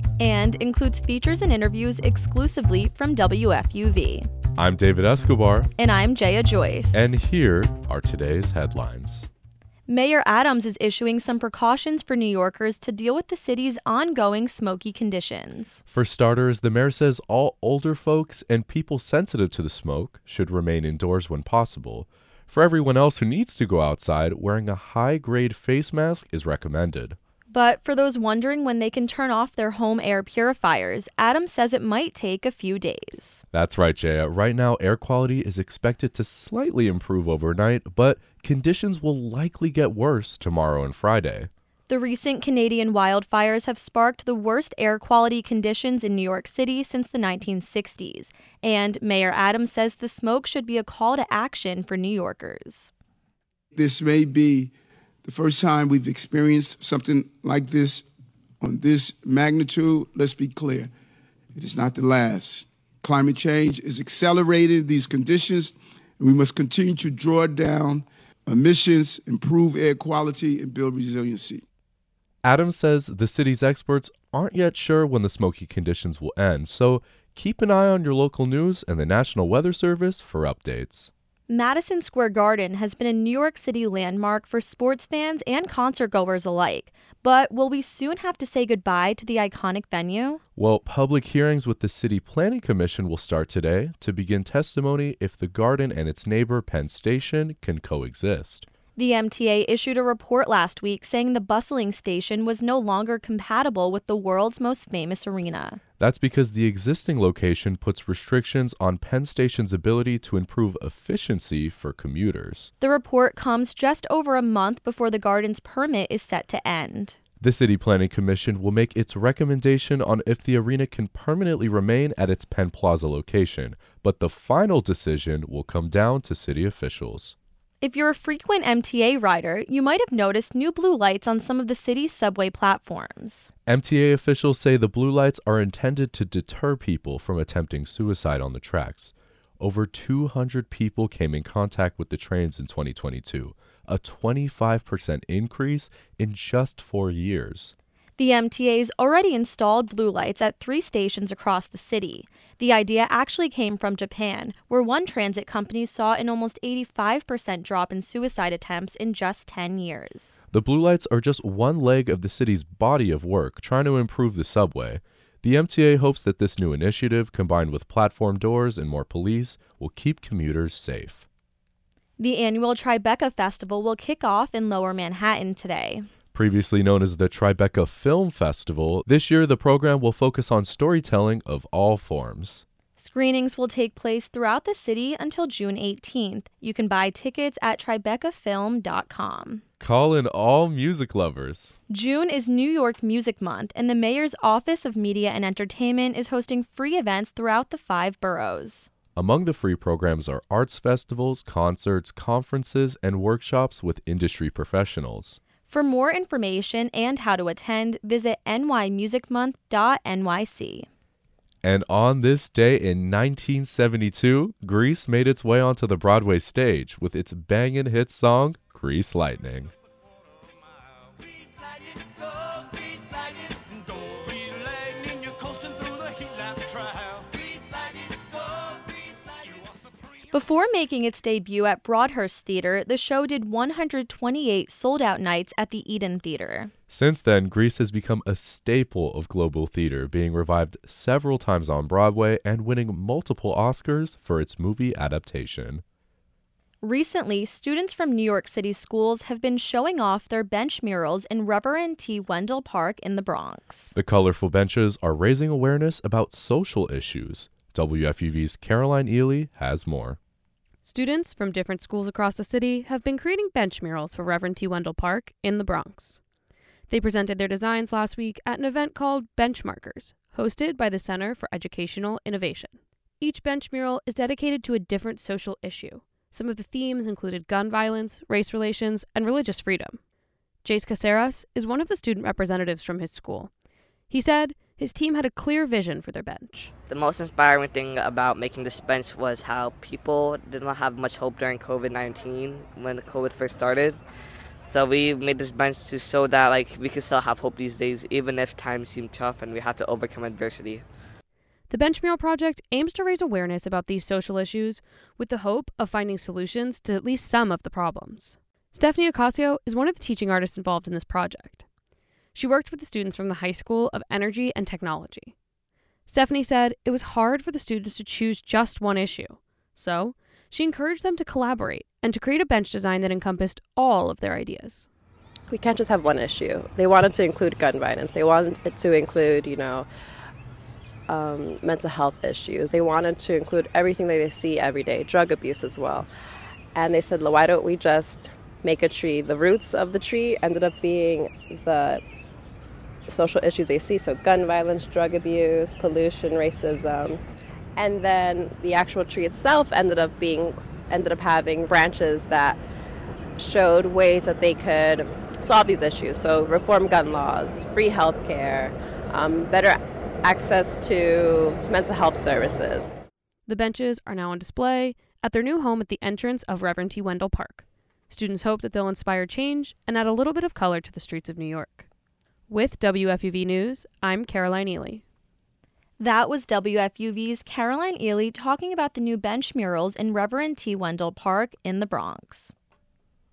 And includes features and interviews exclusively from WFUV. I'm David Escobar. And I'm Jaya Joyce. And here are today's headlines. Mayor Adams is issuing some precautions for New Yorkers to deal with the city's ongoing smoky conditions. For starters, the mayor says all older folks and people sensitive to the smoke should remain indoors when possible. For everyone else who needs to go outside, wearing a high grade face mask is recommended. But for those wondering when they can turn off their home air purifiers, Adams says it might take a few days. That's right, Jaya. Right now, air quality is expected to slightly improve overnight, but conditions will likely get worse tomorrow and Friday. The recent Canadian wildfires have sparked the worst air quality conditions in New York City since the 1960s, and Mayor Adams says the smoke should be a call to action for New Yorkers. This may be the first time we've experienced something like this on this magnitude, let's be clear, it is not the last. Climate change is accelerating these conditions, and we must continue to draw down emissions, improve air quality, and build resiliency. Adams says the city's experts aren't yet sure when the smoky conditions will end, so keep an eye on your local news and the National Weather Service for updates. Madison Square Garden has been a New York City landmark for sports fans and concert goers alike. But will we soon have to say goodbye to the iconic venue? Well, public hearings with the City Planning Commission will start today to begin testimony if the garden and its neighbor, Penn Station, can coexist. The MTA issued a report last week saying the bustling station was no longer compatible with the world's most famous arena. That's because the existing location puts restrictions on Penn Station's ability to improve efficiency for commuters. The report comes just over a month before the garden's permit is set to end. The City Planning Commission will make its recommendation on if the arena can permanently remain at its Penn Plaza location, but the final decision will come down to city officials. If you're a frequent MTA rider, you might have noticed new blue lights on some of the city's subway platforms. MTA officials say the blue lights are intended to deter people from attempting suicide on the tracks. Over 200 people came in contact with the trains in 2022, a 25% increase in just four years. The MTA's already installed blue lights at three stations across the city. The idea actually came from Japan, where one transit company saw an almost 85% drop in suicide attempts in just 10 years. The blue lights are just one leg of the city's body of work trying to improve the subway. The MTA hopes that this new initiative, combined with platform doors and more police, will keep commuters safe. The annual Tribeca Festival will kick off in Lower Manhattan today. Previously known as the Tribeca Film Festival, this year the program will focus on storytelling of all forms. Screenings will take place throughout the city until June 18th. You can buy tickets at tribecafilm.com. Call in all music lovers. June is New York Music Month, and the Mayor's Office of Media and Entertainment is hosting free events throughout the five boroughs. Among the free programs are arts festivals, concerts, conferences, and workshops with industry professionals. For more information and how to attend, visit nymusicmonth.nyc. And on this day in 1972, Grease made its way onto the Broadway stage with its banging hit song, Grease Lightning. Before making its debut at Broadhurst Theater, the show did 128 sold out nights at the Eden Theater. Since then, Grease has become a staple of global theater, being revived several times on Broadway and winning multiple Oscars for its movie adaptation. Recently, students from New York City schools have been showing off their bench murals in Reverend T. Wendell Park in the Bronx. The colorful benches are raising awareness about social issues. WFUV's Caroline Ely has more. Students from different schools across the city have been creating bench murals for Reverend T. Wendell Park in the Bronx. They presented their designs last week at an event called Benchmarkers, hosted by the Center for Educational Innovation. Each bench mural is dedicated to a different social issue. Some of the themes included gun violence, race relations, and religious freedom. Jace Caceres is one of the student representatives from his school. He said his team had a clear vision for their bench. The most inspiring thing about making this bench was how people did not have much hope during COVID 19 when COVID first started. So we made this bench to show that like we can still have hope these days, even if times seem tough and we have to overcome adversity. The Bench Mural Project aims to raise awareness about these social issues with the hope of finding solutions to at least some of the problems. Stephanie Ocasio is one of the teaching artists involved in this project. She worked with the students from the High School of Energy and Technology. Stephanie said it was hard for the students to choose just one issue, so she encouraged them to collaborate and to create a bench design that encompassed all of their ideas. We can't just have one issue. They wanted to include gun violence. They wanted it to include, you know, um, mental health issues. They wanted to include everything that they see every day, drug abuse as well. And they said, well, why don't we just make a tree? The roots of the tree ended up being the social issues they see so gun violence, drug abuse, pollution, racism. And then the actual tree itself ended up being ended up having branches that showed ways that they could solve these issues. So reform gun laws, free health care, um, better access to mental health services. The benches are now on display at their new home at the entrance of Reverend T. Wendell Park. Students hope that they'll inspire change and add a little bit of color to the streets of New York. With WFUV News, I'm Caroline Ely. That was WFUV's Caroline Ely talking about the new bench murals in Reverend T. Wendell Park in the Bronx.